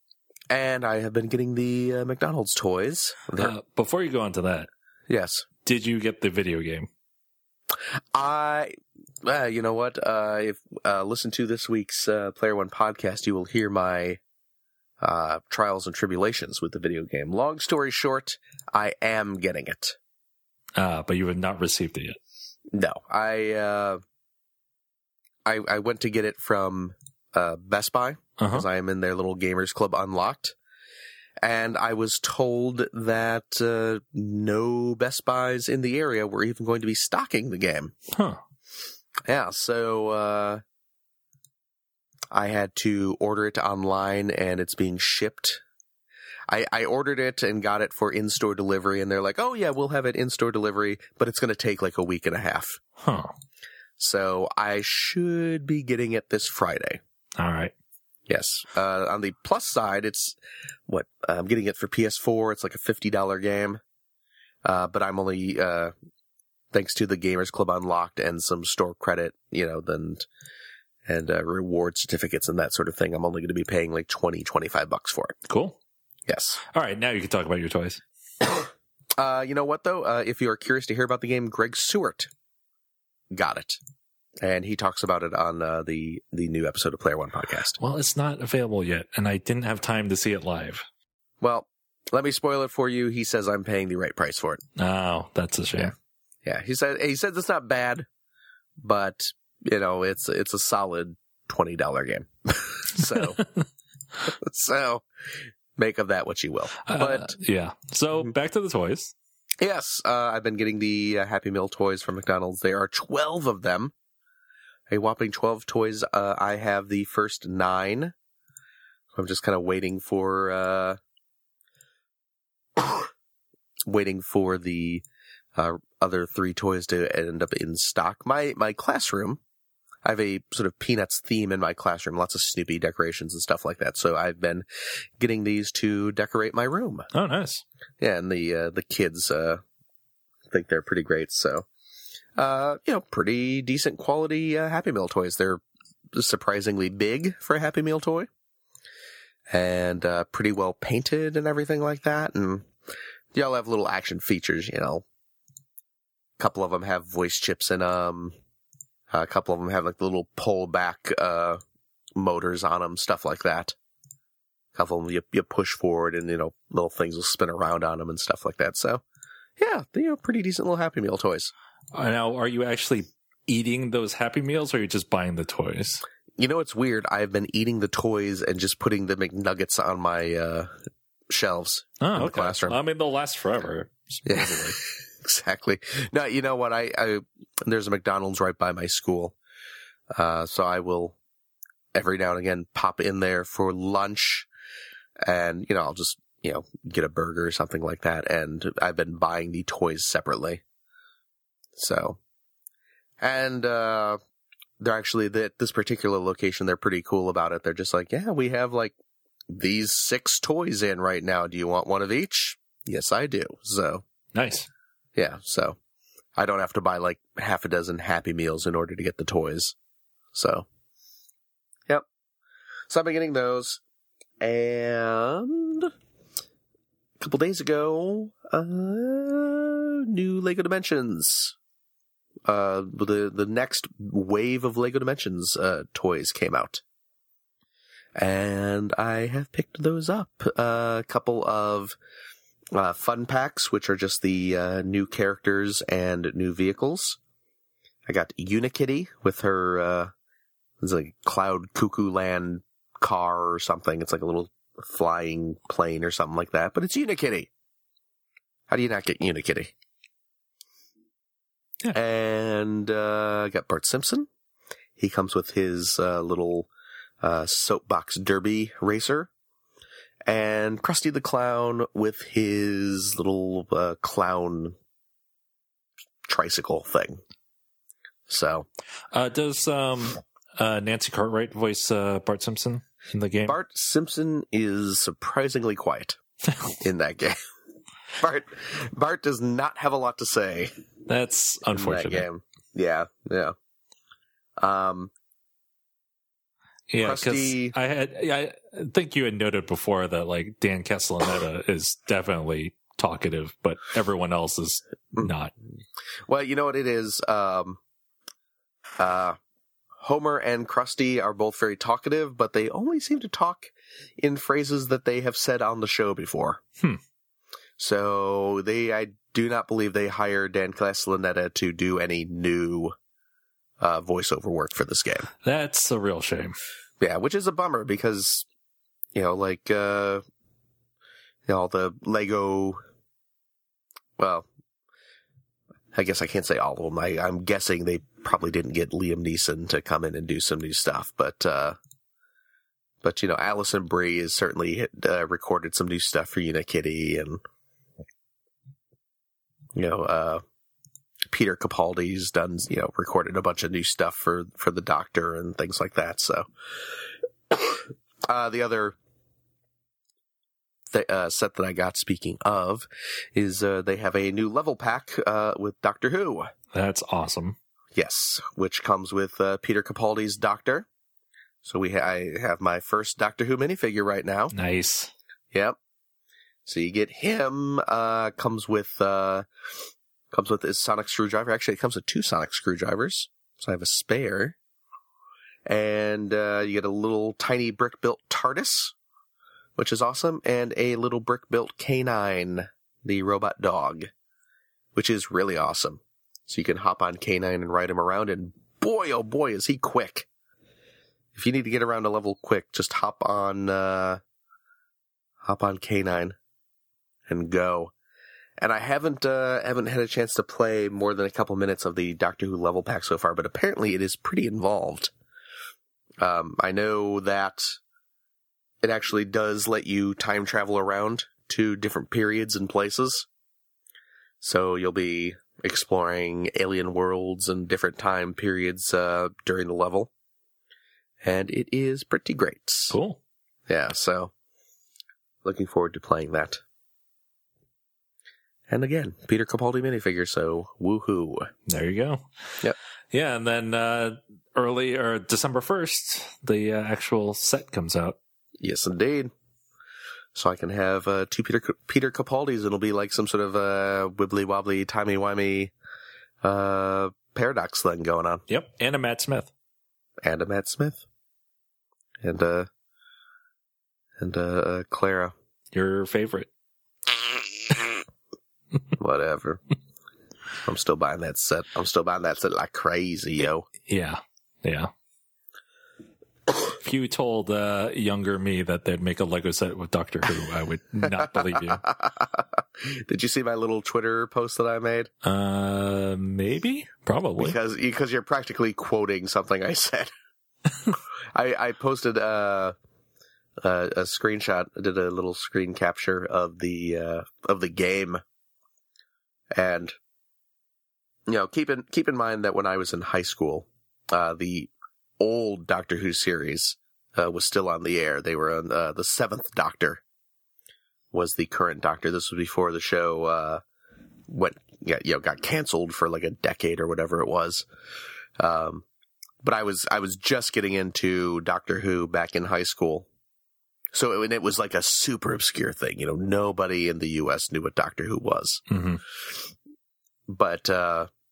and I have been getting the uh, McDonald's toys. They're- Uh, before you go on to that, yes, did you get the video game? I. Uh, you know what? Uh, if uh, listen to this week's uh, Player One podcast, you will hear my uh, trials and tribulations with the video game. Long story short, I am getting it. Uh, but you have not received it yet. No, I uh, I I went to get it from uh, Best Buy Uh-huh. because I am in their little gamers club unlocked, and I was told that uh, no Best Buys in the area were even going to be stocking the game. Huh. Yeah, so uh, I had to order it online, and it's being shipped. I, I ordered it and got it for in store delivery, and they're like, oh, yeah, we'll have it in store delivery, but it's going to take like a week and a half. Huh. So I should be getting it this Friday. All right. Yes. Uh, on the plus side, it's what I'm getting it for PS4. It's like a fifty dollar game, uh, but I'm only uh, thanks to the Gamers Club Unlocked and some store credit, you know, then and uh, reward certificates and that sort of thing. I'm only going to be paying like 20, 25 bucks for it. Cool. Yes. All right. Now you can talk about your toys. Uh, you know what though? Uh, if you are curious to hear about the game, Greg Seward got it, and he talks about it on uh, the the new episode of Player One podcast. Well, it's not available yet, and I didn't have time to see it live. Well, let me spoil it for you. He says I'm paying the right price for it. Oh, that's a shame. Yeah. Yeah, he said he says it's not bad, but you know it's it's a solid twenty dollar game. so so make of that what you will. Uh, But Mm-hmm. yeah. So back to the toys. yes, uh, I've been getting the uh, Happy Meal toys from McDonald's. There are twelve of them, a whopping twelve toys. Uh, I have the first nine. I'm just kind of waiting for uh, waiting for the uh, other three toys to end up in stock. My my classroom, I have a sort of peanuts theme in my classroom. Lots of Snoopy decorations and stuff like that. So I've been getting these to decorate my room. Oh, nice. Yeah, and the uh, the kids uh, think they're pretty great. So, uh, you know, pretty decent quality uh, Happy Meal toys. They're surprisingly big for a Happy Meal toy, and uh, pretty well painted and everything like that. And they all have little action features. You know, a couple of them have voice chips in them. A couple of them have like the little pull back uh, motors on them, stuff like that couple of them you, you push forward and you know little things will spin around on them and stuff like that so yeah they are pretty decent little happy meal toys Uh, Now, are you actually eating those Happy Meals, or are you just buying the toys? you know it's weird i've been eating the toys and just putting the mcnuggets on my uh shelves Oh, In the okay. classroom. I mean, they'll last forever. Yeah. supposedly. exactly no you know what i i there's a mcdonald's right by my school uh so i will every now and again pop in there for lunch and you know i'll just you know get a burger or something like that and i've been buying the toys separately so and uh they're actually at this particular location they're pretty cool about it they're just like yeah we have like these six toys in right now do you want one of each yes i do so Nice. yeah, so I don't have to buy like half a dozen Happy Meals in order to get the toys. So, yep. So I've been getting those, and a couple days ago, uh, new Lego Dimensions. Uh, the the next wave of Lego Dimensions uh, toys came out, and I have picked those up. Uh, a couple of uh, fun packs, which are just the uh, new characters and new vehicles. I got Unikitty with her, uh, it's like Cloud Cuckoo Land car or something. It's like a little flying plane or something like that, but it's Unikitty. How do you not get Unikitty? Yeah. And uh, I got Bart Simpson. He comes with his uh, little uh, soapbox derby racer and Krusty the Clown with his little uh, clown tricycle thing. So Uh, does um, uh, Nancy Cartwright voice uh, Bart Simpson in the game? Bart Simpson is surprisingly quiet in that game. Bart Bart does not have a lot to say That's in that unfortunate. game. Yeah, yeah. Um, Yeah, because Krusty- I had I think you had noted before that like Dan Castellaneta is definitely talkative, but everyone else is Mm. not. Well, you know what it is. Um, uh, Homer and Krusty are both very talkative, but they only seem to talk in phrases that they have said on the show before. Hmm. So they, I do not believe they hired Dan Castellaneta to do any new uh, voiceover work for this game. That's a real shame. Yeah, which is a bummer because you know, like uh you know, the Lego well I guess I can't say all of them. I, I'm guessing they probably didn't get Liam Neeson to come in and do some new stuff, but uh But you know, Allison Brie has certainly uh, recorded some new stuff for Unikitty, and you know, uh, Peter Capaldi's done you know recorded a bunch of new stuff for for the Doctor and things like that. So uh, the other th- uh, set that I got, speaking of, is uh, they have a new level pack uh, with Doctor Who. That's awesome. Yes, which comes with uh, Peter Capaldi's Doctor. So we ha- I have my first Doctor Who minifigure right now. Nice. Yep. So you get him. Uh, comes with uh, comes with his sonic screwdriver. Actually, it comes with two sonic screwdrivers. So I have a spare, and uh, you get a little tiny brick built TARDIS, which is awesome, and a little brick built canine, the robot dog, which is really awesome. So you can hop on canine and ride him around, and boy, oh boy, is he quick! If you need to get around a level quick, just hop on. Uh, hop on K9 and go. And I haven't uh, haven't had a chance to play more than a couple minutes of the Doctor Who level pack so far, but apparently it is pretty involved. Um, I know that it actually does let you time travel around to different periods and places. So you'll be exploring alien worlds and different time periods uh, during the level, and it is pretty great. Cool. Yeah, so looking forward to playing that. And again, Peter Capaldi minifigure, so woohoo. There you go. Yep. Yeah, and then uh, early or December first, the uh, actual set comes out. Yes, indeed. So I can have uh, two Peter Peter Capaldi's, and it'll be like some sort of uh, wibbly wobbly, timey wimey uh, paradox thing going on. Yep, and a Matt Smith. And a Matt Smith, and uh, and uh, uh, Clara, Your favorite? whatever. I'm still buying that set. I'm still buying that set like crazy, yo. Yeah, yeah. if you told uh, younger me that they'd make a Lego set with Doctor Who, I would not believe you. Did you see my little Twitter post that I made? Uh, maybe, probably. Because because you're practically quoting something I said. I I posted uh, a a screenshot, did a little screen capture of the uh, of the game, and you know keep in keep in mind that when I was in high school, uh, the old Doctor Who series uh, was still on the air. They were on uh, the Seventh Doctor was the current Doctor. This was before the show uh, went got, you know got canceled for like a decade or whatever it was. Um, but I was I was just getting into Doctor Who back in high school. So and it was like a super obscure thing, you know. Nobody in the U.S. knew what Doctor Who was, hmm but uh,